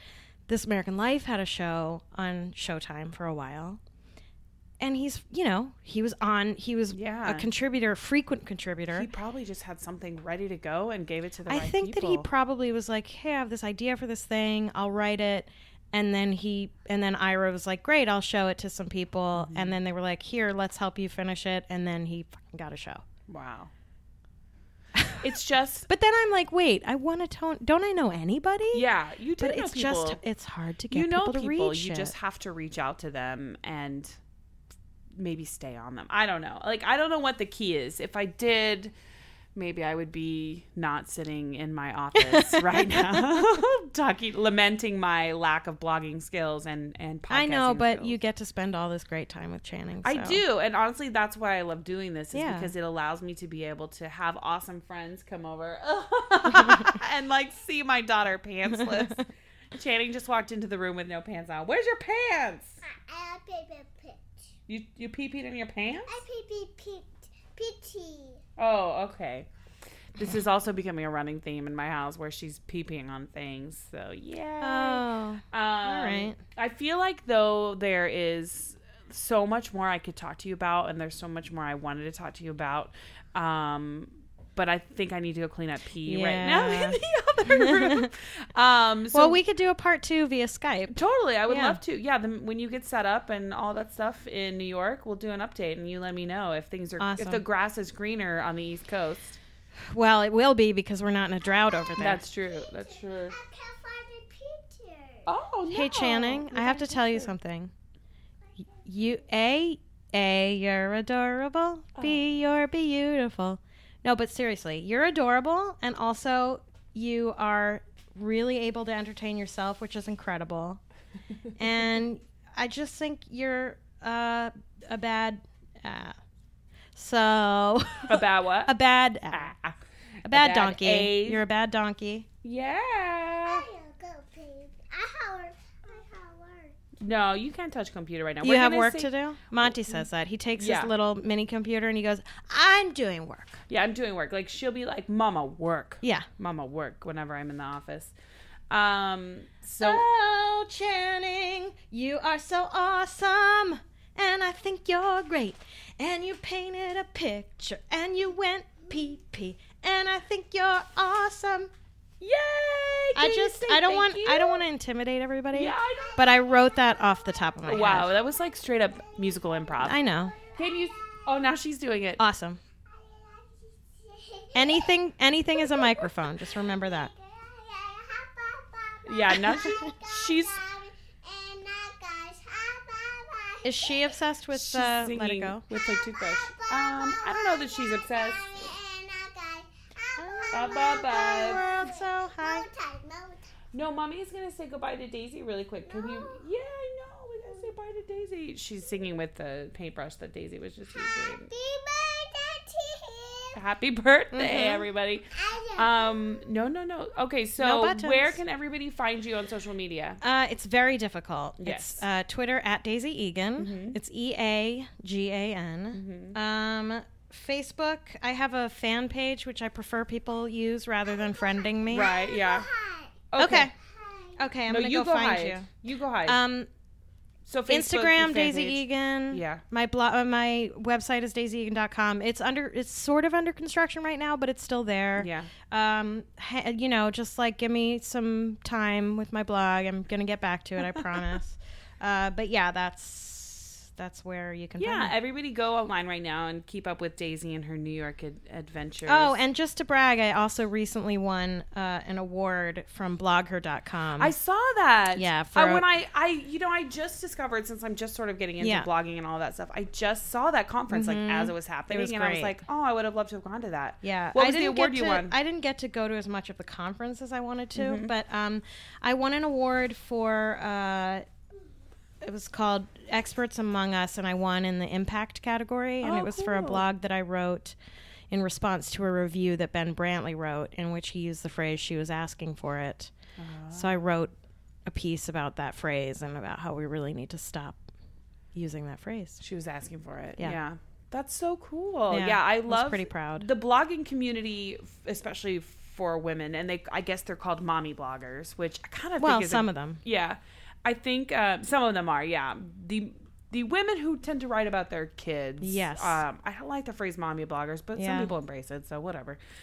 This American Life had a show on Showtime for a while. And he's, you know, he was on. He was Yeah. a contributor, a frequent contributor. He probably just had something ready to go and gave it to the I right think that he probably was like, "Hey, I have this idea for this thing. I'll write it." And then he and then Ira was like, "Great, I'll show it to some people." Mm-hmm. And then they were like, "Here, let's help you finish it." And then he fucking got a show. wow. it's just But then I'm like, "Wait, I want to tone. Don't I know anybody?" yeah, you do But know it's people. just it's hard to get you know people to people. You just have to reach out to them and maybe stay on them. I don't know. Like I don't know what the key is. If I did, maybe I would be not sitting in my office right now, talking, lamenting my lack of blogging skills and and. podcasting I know, but skills. you get to spend all this great time with Channing. I do, and honestly, that's why I love doing this. Is Yeah. because it allows me to be able to have awesome friends come over and like see my daughter pantsless. Channing just walked into the room with no pants on. Where's your pants? I pee pee You you pee peed in your pants? I pee pee pee Oh, okay. This is also becoming a running theme in my house where she's peeping on things. So yeah. Oh, Um, right. I feel like though there is so much more I could talk to you about, and there's so much more I wanted to talk to you about. Um, but I think I need to go clean up pee right now in the other room. um, so well, we could do a part two via Skype. totally, I would Yeah. love to. Yeah, the, when you get set up and all that stuff in New York, we'll do an update, and you let me know if things are if the grass is greener on the East Coast. Well, it will be because we're not in a drought over there. That's true. That's true. I can't find the picture. Oh, Hey Channing, I have to tell you something. You a a you're adorable. B Oh. you're beautiful. No, but seriously, you're adorable, and also you are really able to entertain yourself, which is incredible. and I just think you're uh, a bad. Uh, so About what? a bad uh, a bad a bad donkey. A. You're a bad donkey. yeah. I go pee. I Howard. I Howard. No, you can't touch computer right now. You We're have work say- to do? Monty says that. He takes Yeah. his little mini computer and he goes, I'm doing work. Yeah, I'm doing work. Like she'll be like, "Mama, work." Yeah. Mama, work. Whenever I'm in the office. Um. So Oh, Channing, you are so awesome. And I think you're great. And you painted a picture and you went pee pee. And I think you're awesome. Yay! I just I don't want you? I don't want to intimidate everybody. Yeah, I know. But I wrote that off the top of my Wow, head. Wow, that was like straight up musical improv. I know. Can you? Oh, now she's doing it. Awesome. Anything anything is a microphone. Just remember that. Yeah, now she, she's Is she obsessed with uh, Let It Go? with her toothbrush. Um, I don't know that she's obsessed. Ba, ba, ba. World so high. No, mommy is gonna say goodbye to Daisy really quick. Can you? Yeah, I know. We're gonna say bye to Daisy. She's singing with the paintbrush that Daisy was just using. Happy birthday, everybody. Um, no, no, no. Okay, so buttons. where can everybody find you on social media? Uh, it's very difficult. Yes. It's uh, Twitter at Daisy Eagan. It's E A G A N. Um, Facebook, I have a fan page which I prefer people use rather than friending me. Right? Yeah. Okay. Okay, I'm No, gonna go, go, find hide. you. You go hide. Um, so Facebook, Instagram, Daisy page. Eagan. Yeah. My blog, uh, my website is daisyeagan.com. It's under, it's sort of under construction right now, but it's still there. Yeah. Um, ha- you know, just like give me some time with my blog. I'm gonna get back to it. I promise. Uh, but yeah, that's that's where you can. Yeah, everybody go online right now and keep up with Daisy and her New York ad- adventures. Oh, and just to brag, I also recently won uh, an award from BlogHer.com. I saw that. Yeah, for Uh, when I, I, you know, I just discovered since I'm just sort of getting into Yeah. Mm-hmm. blogging and all that stuff. I just saw that conference like as it was happening, was and I was like, oh, I would have loved to have gone to that. Yeah, What I was the award get you to, won? I didn't get to go to as much of the conference as I wanted to, Mm-hmm. but um, I won an award for uh, it was called Experts Among Us, and I won in the impact category. And Oh, it was for a blog that I wrote in response to a review that Ben Brantley wrote, in which he used the phrase "she was asking for it." Ah. So I wrote a piece about that phrase and about how we really need to stop using that phrase. She was asking for it. Yeah. Yeah. That's so cool. Yeah, Yeah, I love pretty proud. the blogging community, especially for women, and they I guess they're called mommy bloggers, which I kind of Well, think is a- some of them. Yeah, I think uh, some of them are. Yeah, the the women who tend to write about their kids. Yes. um, I don't like the phrase mommy bloggers, but some people embrace it, so whatever.